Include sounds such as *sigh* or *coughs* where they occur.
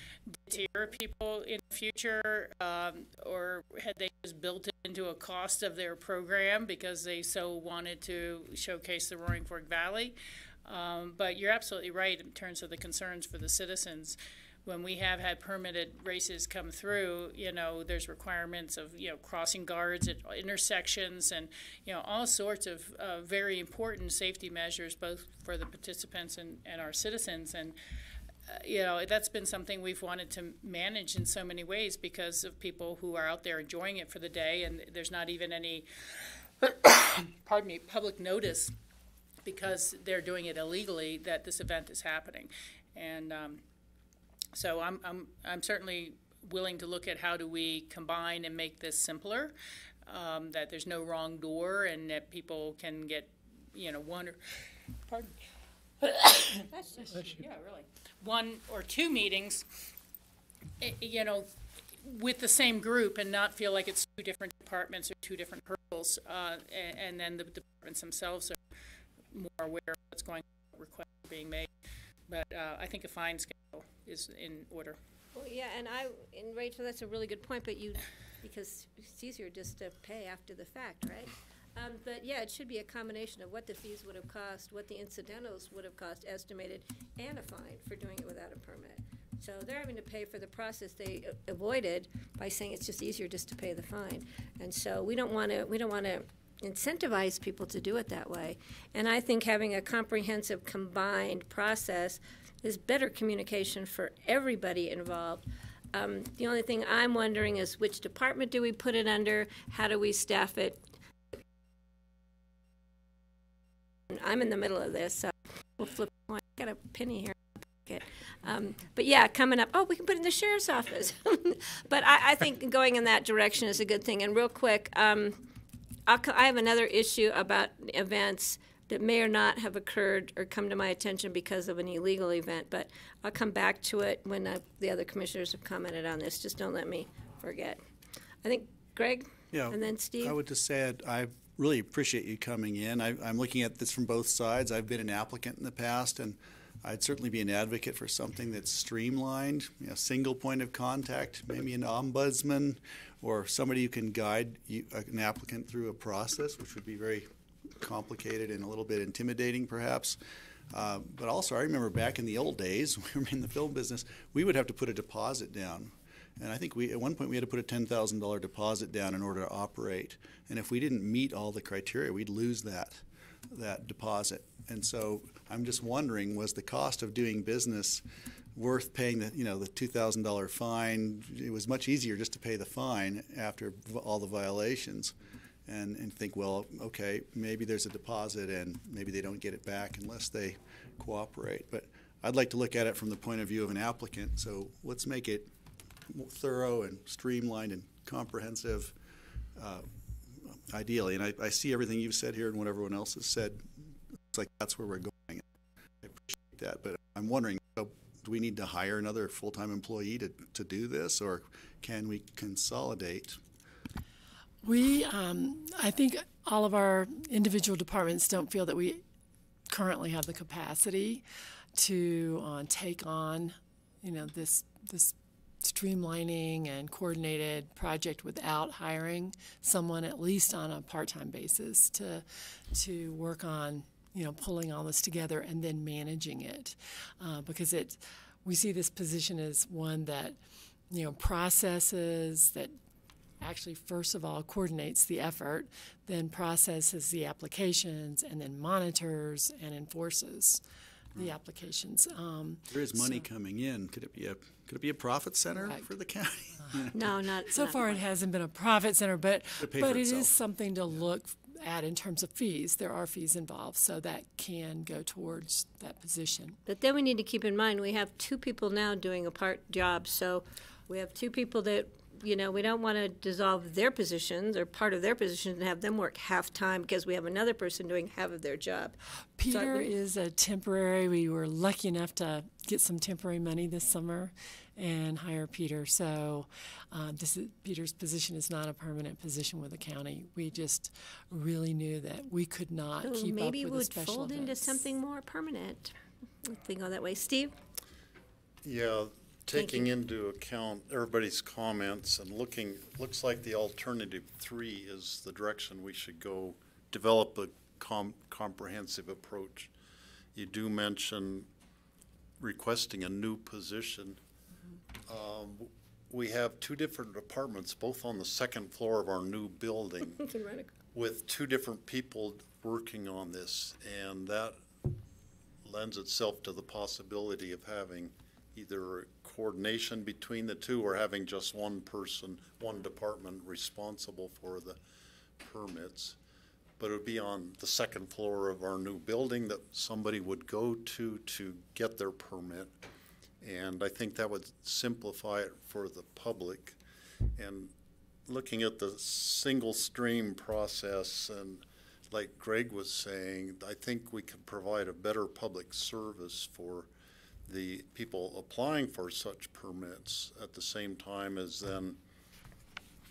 deter people in the future, um, or had they just built it into a cost of their program because they so wanted to showcase the Roaring Fork Valley? Um, but you're absolutely right in terms of the concerns for the citizens. When we have had permitted races come through, you know, there's requirements of, you know, crossing guards at intersections and, you know, all sorts of uh, very important safety measures, both for the participants and, and our citizens. And, you know, that's been something we've wanted to manage in so many ways because of people who are out there enjoying it for the day and there's not even any, *coughs* pardon me, public notice because they're doing it illegally that this event is happening. And um, so I'm, I'm, I'm certainly willing to look at how do we combine and make this simpler, um, that there's no wrong door and that people can get, you know, one or, pardon. That's just- Yeah, really. One or two meetings, eh, you know, with the same group and not feel like it's two different departments or two different hurdles. Uh, and, and then the departments themselves are more aware of what's going on, what requests are being made. But, uh, I think a fine schedule is in order. Well, yeah, and I, and Rachel, that's a really good point, but you, because it's easier just to pay after the fact, right? Um, but yeah, it should be a combination of what the fees would have cost, what the incidentals would have cost estimated, and a fine for doing it without a permit. So they're having to pay for the process they avoided by saying it's just easier just to pay the fine. And so we don't want to, we don't want to incentivize people to do it that way. And I think having a comprehensive combined process is better communication for everybody involved. Um, the only thing I'm wondering is which department do we put it under? How do we staff it? I'm in the middle of this, so we'll flip. a coin. I got a penny here. in my pocket. Um, but yeah, coming up. Oh, we can put it in the sheriff's office. *laughs* but I, I think going in that direction is a good thing. And real quick, um, I'll, I have another issue about events that may or not have occurred or come to my attention because of an illegal event, but I'll come back to it when I, the other commissioners have commented on this. Just don't let me forget. I think Greg Yeah. and then Steve. I would just say it. I'd- I really appreciate you coming in. I, I'm looking at this from both sides. I've been an applicant in the past, and I'd certainly be an advocate for something that's streamlined, you know, single point of contact, maybe an ombudsman or somebody who can guide you, an applicant through a process, which would be very complicated and a little bit intimidating, perhaps. Uh, but also, I remember back in the old days, *laughs* when we were in the film business, we would have to put a deposit down. And I think we, at one point, we had to put a ten thousand dollar deposit down in order to operate. And if we didn't meet all the criteria, we'd lose that, that deposit. And so I'm just wondering, was the cost of doing business worth paying the, you know, the two thousand dollar fine? It was much easier just to pay the fine after all the violations. And, and think, well, okay, maybe there's a deposit and maybe they don't get it back unless they cooperate. But I'd like to look at it from the point of view of an applicant. So let's make it thorough and streamlined and comprehensive, uh, ideally. And I, I see everything you've said here and what everyone else has said. It's like that's where we're going. I appreciate that, but I'm wondering, do we need to hire another full-time employee to, to do this, or can we consolidate? We, um, I think all of our individual departments don't feel that we currently have the capacity to uh, take on, you know, this this streamlining and coordinated project without hiring someone at least on a part-time basis to to work on, you know, pulling all this together and then managing it, uh, because it we see this position as one that, you know, processes that actually first of all coordinates the effort, then processes the applications, and then monitors and enforces the applications. Um, There is money So- coming in. Could it be a could it be a profit center Right. for the county? *laughs* no, not so not far, it hasn't been a profit center, but but for it is itself. something to look at in terms of fees. There are fees involved, so that can go towards that position. But then we need to keep in mind, we have two people now doing a part job, so we have two people that, you know, we don't want to dissolve their positions or part of their position and have them work half-time because we have another person doing half of their job. Peter we- is a temporary. We were lucky enough to get some temporary money this summer and hire Peter. So uh, this is, Peter's position is not a permanent position with the county. We just really knew that we could not So keep maybe up it with the would special fold into something more permanent. If we go that way. Steve? Yeah, taking into account everybody's comments and looking, looks like the alternative three is the direction we should go. Develop a com- comprehensive approach. You do mention requesting a new position. Um, we have two different departments, both on the second floor of our new building. *laughs* with two different people working on this, and that lends itself to the possibility of having either coordination between the two or having just one person, one department responsible for the permits. but it would be on the second floor of our new building that somebody would go to to get their permit. And I think that would simplify it for the public. And looking at the single stream process and like Greg was saying, I think we could provide a better public service for the people applying for such permits at the same time as then